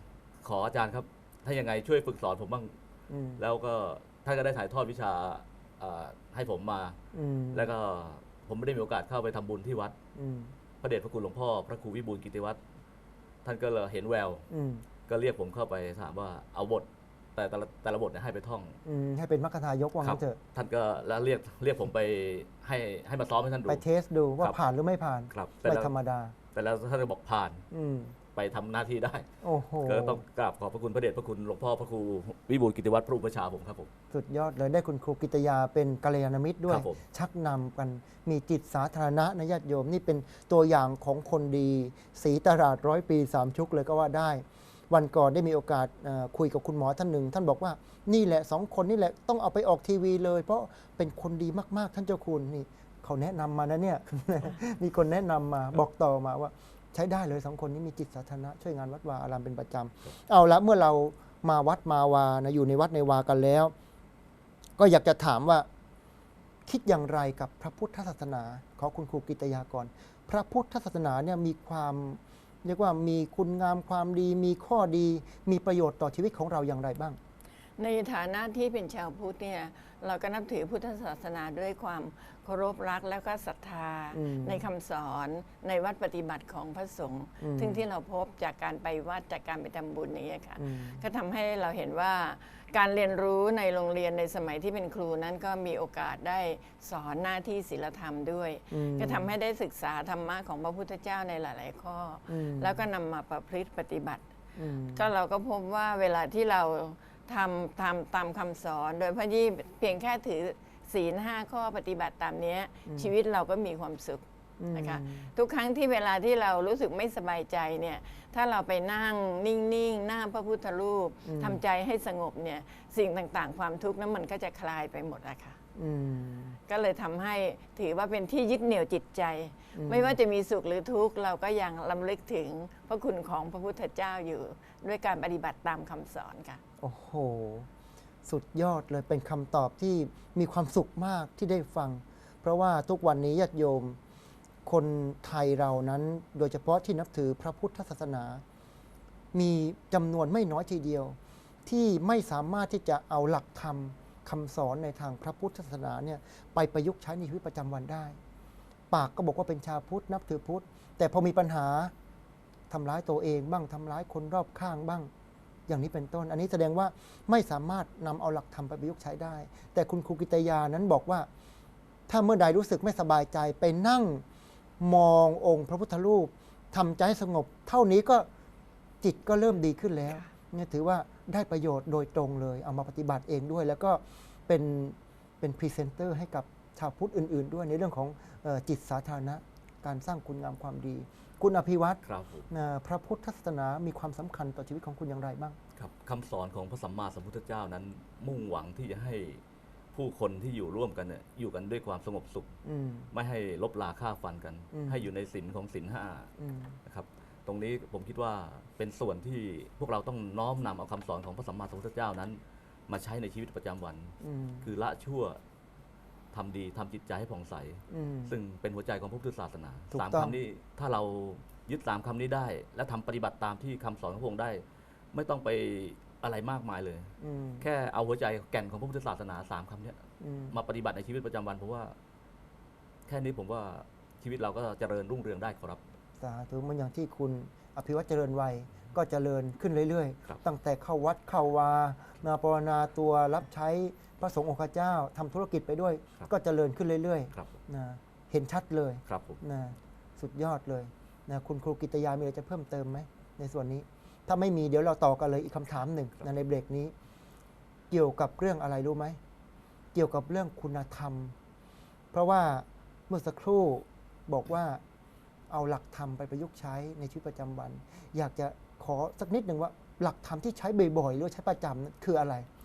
ขออาจารย์ครับ ถ้ายังไงช่วยฝึกสอนผมบ้าง อืมแล้วก็ท่านก็ได้ถ่ายทอดวิชาเอ่อให้ผมมา อืมแล้วก็ ผมไม่ได้มีโอกาสเข้าไปทำบุญที่วัด อืมพระเดชพระคุณหลวงพ่อพระครูวิบูลย์กิติวัตรท่านก็เลยเห็นแววอืมก็เรียกผมเข้าไปถามว่าเอาบท แต่แต่ละแต่ละบทเนี่ยให้ไปท่องอืมให้เป็นมรรคทายกว่าครังั้นเถอะท่านก็แล้วเรียกเรียกผมไปให้ให้มาซ้อมให้ท่านดู ไปเทสดูว่าครับผ่านหรือไม่ผ่านครับแต่ไม่แล้วธรรมดา แต่แล้วท่านก็บอกผ่าน อืม ไปทำหน้าที่ได้ โอ้โหก็ต้องกราบขอบพระคุณพระเดชพระคุณหลวงพ่อพระครูวิบูลย์กิติวัตรพระอุปชฌาย์ผมครับผม สุดยอดเลยได้คุณครูกิตยาเป็นกัลยาณมิตรด้วย ครับผม ชักนำกันมีจิตสาธารณะนะญาติโยมนี่เป็นตัวอย่างของคนดีสีตลาดร้อยปีสามชุกเลยก็ว่าได้ วันก่อนได้มีโอกาสเอ่อคุยกับคุณหมอท่านหนึ่ง ท่านบอกว่านี่แหละสองคนนี่แหละต้องเอาไปออกทีวีเลย เพราะเป็นคนดีมากๆท่านเจ้าคุณนี่เขาแนะนำมานะเนี่ย มีคนแนะนำมาบอกต่อมาว่าใช้ได้เลยสองคนนี้มีจิตสาธารณะช่วยงานวัดวาอารามเป็นประจำเอาละเมื่อเรามาวัดมาวานะอยู่ในวัดในวากันแล้ว ก็อยากจะถามว่าคิดอย่างไรกับพระพุทธศาสนาขอคุณครูกิตยากร พระพุทธศาสนาเนี่ยมีความเรียกว่ามีคุณงามความดี มีข้อดี มีประโยชน์ต่อชีวิตของเราอย่างไรบ้าง ในฐานะที่เป็นชาวพุทธเนี่ย เราก็นับถือพุทธศาสนาด้วยความเคารพรักแล้วก็ศรัทธาอืมในคำสอนในวัดปฏิบัติของพระสงฆ์อืมซึ่งที่เราพบจากการไปวัดจากการไปทำบุญอย่างเงี้ยค่ะอืมก็ทำให้เราเห็นว่าการเรียนรู้ในโรงเรียนในสมัยที่เป็นครูนั้นก็มีโอกาสได้สอนหน้าที่ศีลธรรมด้วยอืมก็ทำให้ได้ศึกษาธรรมะของพระพุทธเจ้าในหลาย ๆ ข้ออมแล้วก็นำมาประพฤติปฏิบัติอืมก็เราก็พบว่าเวลาที่เรา ทำทำตามคำสอน โดยพระยี่เพียงแค่ถือศีลห้าข้อปฏิบัติตามเนี้ยชีวิตเราก็มีความสุขนะคะอืมทุกครั้งที่เวลาที่เรารู้สึกไม่สบายใจเนี่ยถ้าเราไปนั่งนิ่งๆหน้าพระพุทธรูปทำใจให้สงบเนี่ยสิ่งต่างๆ ความทุกข์นั้นมันก็จะคลายไปหมดอะค่ะอืมก็เลยทำให้ถือว่าเป็นที่ยึดเหนี่ยวจิตใจ ไม่ว่าจะมีสุขหรือทุกข์เราก็ยังลำลึกถึงพระคุณของพระพุทธเจ้าอยู่ ด้วยการปฏิบัติตามคำสอนค่ะ โอ้โห สุดยอดเลยเป็นคำตอบที่มีความสุขมากที่ได้ฟัง เพราะว่าทุกวันนี้ญาติโยม คนไทยเรานั้น โดยเฉพาะที่นับถือพระพุทธศาสนา มีจำนวนไม่น้อยทีเดียว ที่ไม่สามารถที่จะเอาหลักธรรมคำสอนในทางพระพุทธศาสนาเนี่ยไปประยุกต์ใช้ในชีวิตประจำวันได้ ปากก็บอกว่าเป็นชาวพุทธนับถือพุทธ แต่พอมีปัญหาทำร้ายตัวเองบ้างทำร้ายคนรอบข้างบ้าง อย่างนี้เป็นต้น อันนี้แสดงว่าไม่สามารถนำเอาหลักธรรมไปประยุกต์ใช้ได้ แต่คุณครูกิตยานั้นบอกว่า ถ้าเมื่อใดรู้สึกไม่สบายใจไปนั่งมององค์พระพุทธรูปทำใจให้สงบ เท่านี้ก็จิตก็เริ่มดีขึ้นแล้วเนี่ยถือว่าได้ประโยชน์โดยตรงเลย เอามาปฏิบัติเองด้วย แล้วก็เป็นเป็นพรีเซนเตอร์ให้กับชาวพุทธอื่น ๆ ด้วยในเรื่องของเออจิตสาธารณะการสร้างคุณงามความดี คุณอภิวัตรครับผมนะพระพุทธศาสนามีความสำคัญต่อชีวิตของคุณอย่างไรบ้าง ครับคำสอนของพระสัมมาสัมพุทธเจ้านั้น มุ่งหวังที่จะให้ผู้คนที่อยู่ร่วมกันเนี่ยอยู่กันด้วยความสงบสุข อืม ไม่ให้ลบลาฆ่าฟันกัน อืม ให้อยู่ในศีลของศีลห้าอืม นะครับ ตรงนี้ผมคิดว่าเป็นส่วนที่พวกเราต้องน้อมนำเอาคำสอนของพระสัมมาสัมพุทธเจ้านั้น มาใช้ในชีวิตประจำวัน อืม คือละชั่ว ทำดีทำจิตใจให้ผ่องใส อืม ซึ่งเป็นหัวใจของพระพุทธศาสนาถูกสามต้อง คำนี้ถ้าเรายึดสามคำนี้ได้ และทำปฏิบัติตามที่คำสอนของพระองค์ได้ ไม่ต้องไปอะไรมากมายเลย อืมแค่เอาหัวใจแก่นของพระพุทธศาสนาสามคำเนี้ย อืมมาปฏิบัติในชีวิตประจำวันผมว่า แค่นี้ผมว่าชีวิตเราก็เจริญรุ่งเรืองได้ครับ สาธุเหมันอย่างที่คุณอภิวัตเจริญวัยก็เจริญขึ้นเรื่อยครับ ๆ ตั้งแต่เข้าวัดเข้าวานาปรณาตัวรับใช้ พระสงฆ์องค์ข้าเจ้าทำธุรกิจไปด้วยก็เจริญขึ้นเรื่อยครับๆนะเห็นชัดเลยครับผม นะสุดยอดเลยนะคุณครูกิตยามีอะไรจะเพิ่มเติมไหมในส่วนนี้ ถ้าไม่มีเดี๋ยวเราต่อกันเลยอีกคำถามหนึ่งนะในเบรกนี้ เกี่ยวกับเรื่องอะไรรู้ไหมเกี่ยวกับเรื่องคุณธรรม เพราะว่าเมื่อสักครู่บอกว่าเอาหลักธรรมไปประยุกต์ใช้ในชีวิตประจำวัน อยากจะขอสักนิดหนึ่งว่า หลักธรรมที่ใช้บ่อยๆหรือว่าใช้ประจำนั้นคืออะไร